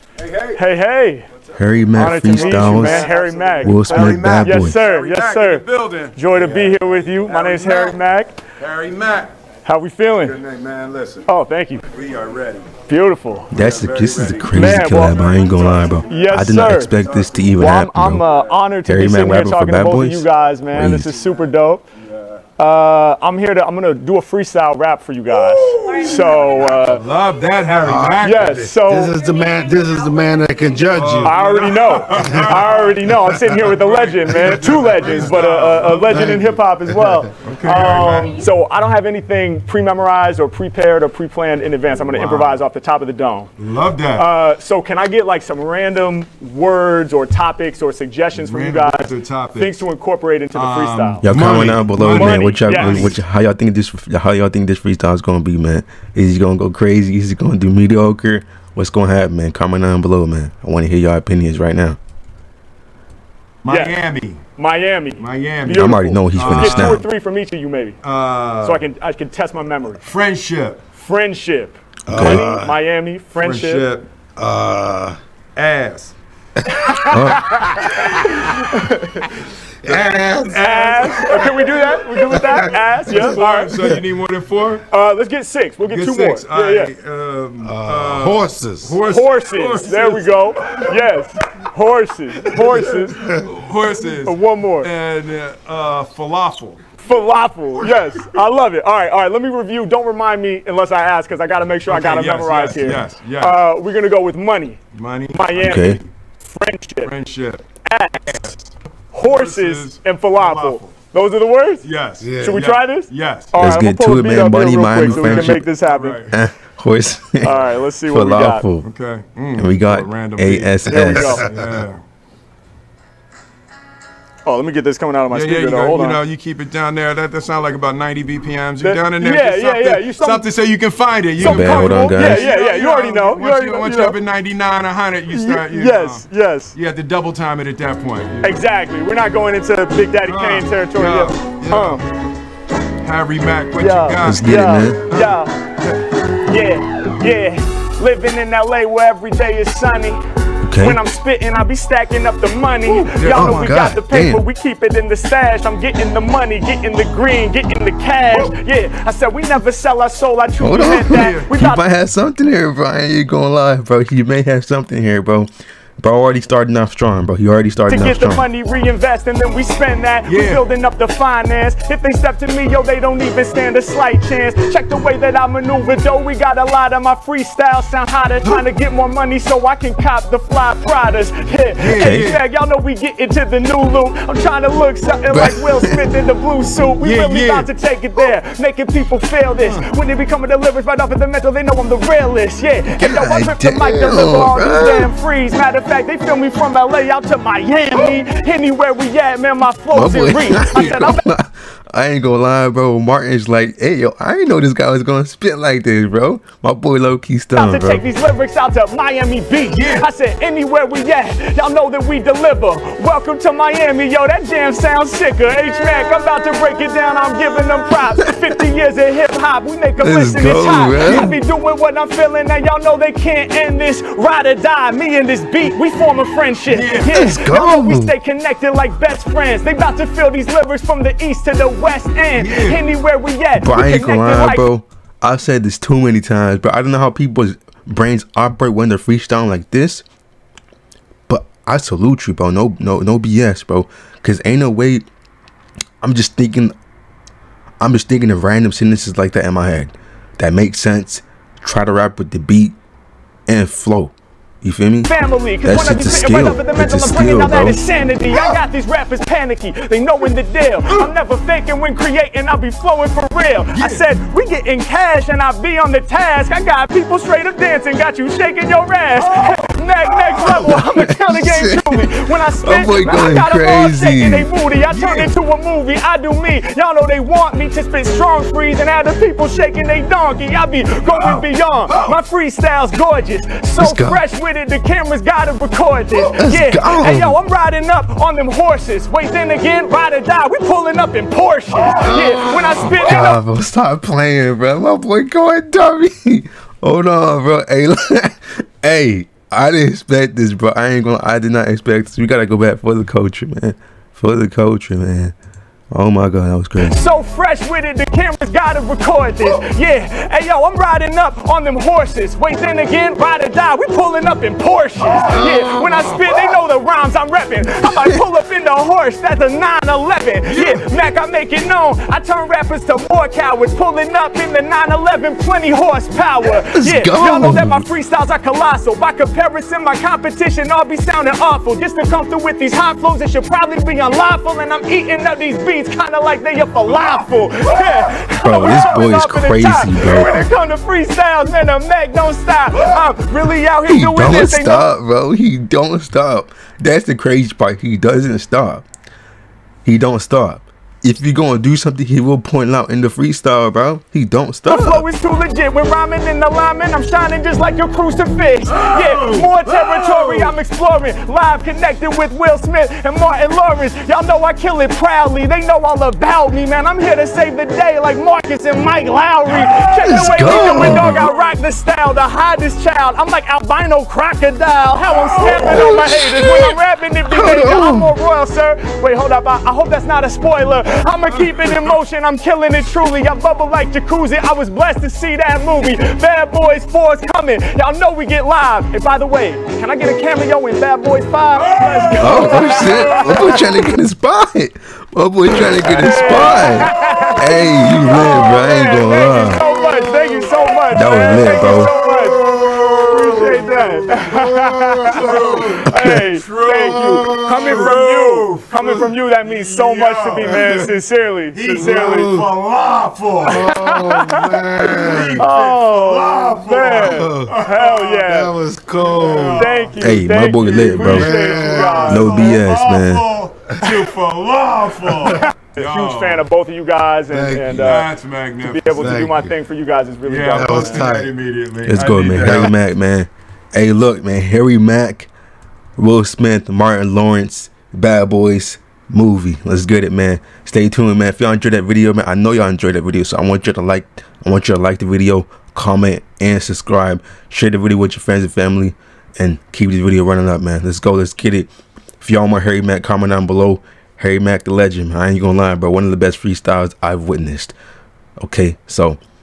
Hey, hey. Harry Mack Honor to meet you, freestyles. man. Harry Mack. Will Smith, Harry bad Mack. boy. Yes, sir. Harry Yes, Mack sir. building. Joy to be here with you. My Harry name's Harry Mack. Mack. Harry Mack. How we Good feeling? name, man. Listen, Oh, thank you. we are ready. Beautiful. That's the, very this is a ready. crazy Man, collab. well- I ain't gonna lie, bro. Yes, I did not sir. expect this to even Well, I'm, happen. I'm uh, honored to Harry be sitting here talking to both Boys? of you guys, man. This is super dope. Uh, I'm here to. I'm gonna do a freestyle rap for you guys. So uh, Love that, Harry Mack. yes. So This is the man. This is the man that can judge you. I already know. I already know. I'm sitting here with a legend, man. Two legends, but a, a, a legend in hip hop as well. Um, so I don't have anything pre-memorized or prepared or pre-planned in advance. I'm going to improvise off the top of the dome. Love that. Uh, so can I get like some random words or topics or suggestions from you guys? words topics. Things to incorporate into the freestyle. Y'all comment down below, Money. Man. What y'all, Yes. what, how y'all think this, how y'all think this freestyle is gonna be, man? Is he gonna go crazy? Is he gonna do mediocre? What's gonna happen, man? Comment down below, man. I want to hear y'all opinions right now. Miami. Miami. Miami. Beautiful. I'm already know he's finna Get two or snap. three from each of you, maybe, Uh, so I can I can test my memory. friendship. Friendship. Okay. Money, Miami. Friendship. Friendship. Uh, Ass. Ass. Uh, can we do that? We good with that? Ass. Yeah. All right. So you need more than four? Uh, let's get six. We'll get, Get two six. more. Yeah, yeah. All right, Um, uh, horses. horse- Horses. There we go. Yes. Horses. Horses. Horses. Uh, One more. And uh, uh, falafel. Falafel. Yes. I love it. All right. All right. Let me review. Don't remind me unless I ask because I got to make sure I got to yes, memorize yes, here. yes, yes. Uh, we're going to go with money, Money. Miami, Okay. Friendship, Friendship. horses, Horses, and falafel. falafel. Those are the words? Yes. Yeah. Should we Yes. try this? Yes. All Let's right, get gonna pull to a it, man. up here Money, real Miami, quick so we can make this happen. Right. Horse. All right. Let's see what we got. Falafel. Okay. Mm. And we got Random. ASS. There we go. Yeah. Oh, let me get this coming out of my Yeah, speaker. yeah, you, though. got, Hold you on. know, you keep it down there. That, that sounds like about 90 BPMs. You That- down in there? yeah, just yeah, something, yeah, you some- something so you can find it. You Something bad, hold on, guys. Yeah, yeah, yeah. You already know. You Once, already you, know. once you you're up know. at 99, 100, you start. You Yes, know, yes. You have to double time it at that point. You- Exactly. We're not going into Big Daddy Uh, Kane territory yeah, yet. yeah. Uh, Harry Mack, what Yeah. you got? Let's get yeah, it, man. yeah, yeah, yeah. Living in LA where every day is sunny. Okay. When I'm spitting, I be stacking up the money. Y'all Oh know we God, got the paper, damn. we keep it in the stash. I'm getting the money, getting the green, getting the cash. Yeah, I said we never sell our soul. I truly meant that. We got might have something here, bro. I ain't gonna lie, bro. You may have something here, bro. Bro already starting off strong, bro. He already to starting off get the money, reinvest, and then we spend that. We building up the finance. If they step to me, yo, they don't even stand a slight chance. Check the way that I maneuver, though. We got a lot of my freestyle sound hotter. Trying to get more money so I can cop the fly Pradas. Yeah, hey, yeah. y'all know we get into the new loot. I'm trying to look something like Will Smith in the blue suit. We Yeah, really yeah. about to take it there, making people feel this. When they become a deliverance right off of the mental, they know I'm the realest. Yeah, and yo, I rip the mic, deliver all these damn freeze. Matter fact, they feel me from LA out to Miami. Anywhere we at, man, my My flow's boy, in reach. I said, I'm I ain't gonna lie, bro. Martin's like, hey, yo, I ain't know this guy was gonna spit like this, bro. My boy low key about stunned, to bro. take these lyrics out to Miami Beach. I said, anywhere we at, y'all know that we deliver. Welcome to Miami, yo, that jam sounds sicker. H-Mac, I'm about to break it down, I'm giving them props. 50 years of hip hop, we make them Let's listen go, it's hot. man. I be doing what I'm feeling, and y'all know they can't end this. Ride or die, me and this beat, we form a friendship. Yeah, Let's Y'all we stay connected like best friends. They about to feel these lyrics from the east to the west end. Anywhere we at, Bro, we I ain't gonna lie, like bro. I've said this too many times, bro. I don't know how people's brains operate when they're freestyling like this. But I salute you, bro. No, no, no BS, bro. Cause ain't no way. I'm just thinking. I'm just thinking of random sentences like that in my head that make sense. Try to rap with the beat and flow. You feel me? family. That Cause be shit's a right skill. the It's a mental, I'm bringing skill, out that insanity. I got these rappers panicky. They knowing the deal. I'm never faking when creating. I'll be flowing for real. I said we getting cash and I be on the task. I got people straight up dancing. Got you shaking your ass. Oh. Mack next level. I'm a counter game truly. When I spit, man, I got 'em all crazy. shaking they booty. I turn it into a movie. I do me. Y'all know they want me to spit strong freeze and have the people shaking they donkey. I be going oh. beyond. Oh. My freestyle's gorgeous. So go. fresh with it, the camera's gotta record this. Let's yeah. go. Hey yo, I'm riding up on them horses. Wait, then again, ride or die. We pulling up in Porsche. Yeah, when I oh, spit, know God, bro, stop playing, bro. My boy going dummy. Hold on, bro. Hey, hey, I didn't expect this, bro. I ain't gonna. I did not expect this. We gotta go back for the culture, man. For the culture, man. Oh my God, that was crazy. So fresh with it, the camera's gotta record this. Yeah, hey yo, I'm riding up on them horses. Wait, then again, ride or die, we pulling up in Porsches. Yeah, when I spit, they know the rhymes I'm repping. I might pull up in the horse, that's a 911. Yeah, Mack, I make it known. I turn rappers to more cowards, pulling up in the 911, plenty horsepower. yeah, y'all know that my freestyles are colossal. By comparison, my competition all be sounding awful. Just to come through with these high flows, it should probably be unlawful. And I'm eating up these beats kinda like they a falafel. Yeah. Bro, this boy is crazy, bro. When it come to freestyles, man, the Mack don't stop. I'm really out here He doing don't this. No- stop, bro. He don't stop. That's the crazy part. He doesn't stop. He don't stop. If you gonna do something, he will point out in the freestyle, bro. He don't My stop. flow is too legit. When rhyming in alignment, I'm shining just like your crucifix. Oh. Yeah, more territory I'm exploring. Live connected with Will Smith and Martin Lawrence. Y'all know I kill it proudly. They know all about me, man. I'm here to save the day like Marcus and Mike Lowrey. Check the way go. we doing, dog. I rock the style, the hottest child. I'm like albino crocodile. How I'm oh, snapping on my haters when I'm rapping it be Hold. I'm more royal, sir. Wait, hold up. I, I hope that's not a spoiler. I'ma keep it in motion. I'm killing it truly. I bubble like jacuzzi. I was blessed to see that movie. Bad Boys 4 is coming. Y'all know we get live. And by the way, can I get a cameo in Bad Boys 5? Oh, oh shit. My boy trying to get his spot. My boy trying to get his spot. Hey, you lit, bro. I ain't gonna lie. Thank you so much. Thank you so much. That was lit, bro. You so much. Appreciate that. hey, thank you. Coming from you, coming from you, that means so much to me, man. Sincerely, sincerely. Falafel. Oh man. Oh man, hell yeah. That was cool. Thank you. Hey, my boy you. lit, bro. Appreciate you guys. No BS, man. To falafel. Huge fan of both of you guys, and, Thank and uh, That's to be able to do my you. thing for you guys is really Yeah, dope. That was tight. immediately. Let's I go, man. that. Harry Mack, man. Hey, look, man. Harry Mack, Will Smith, Martin Lawrence, Bad Boys movie. Let's get it, man. Stay tuned, man. If y'all enjoyed that video, man, I know y'all enjoyed that video, so I want you to like. I want you to like the video, comment, and subscribe. Share the video with your friends and family, and keep this video running up, man. Let's go. Let's get it. If y'all want Harry Mack, comment down below. Harry Mack, the legend. I ain't gonna lie, bro. One of the best freestyles I've witnessed. Okay, so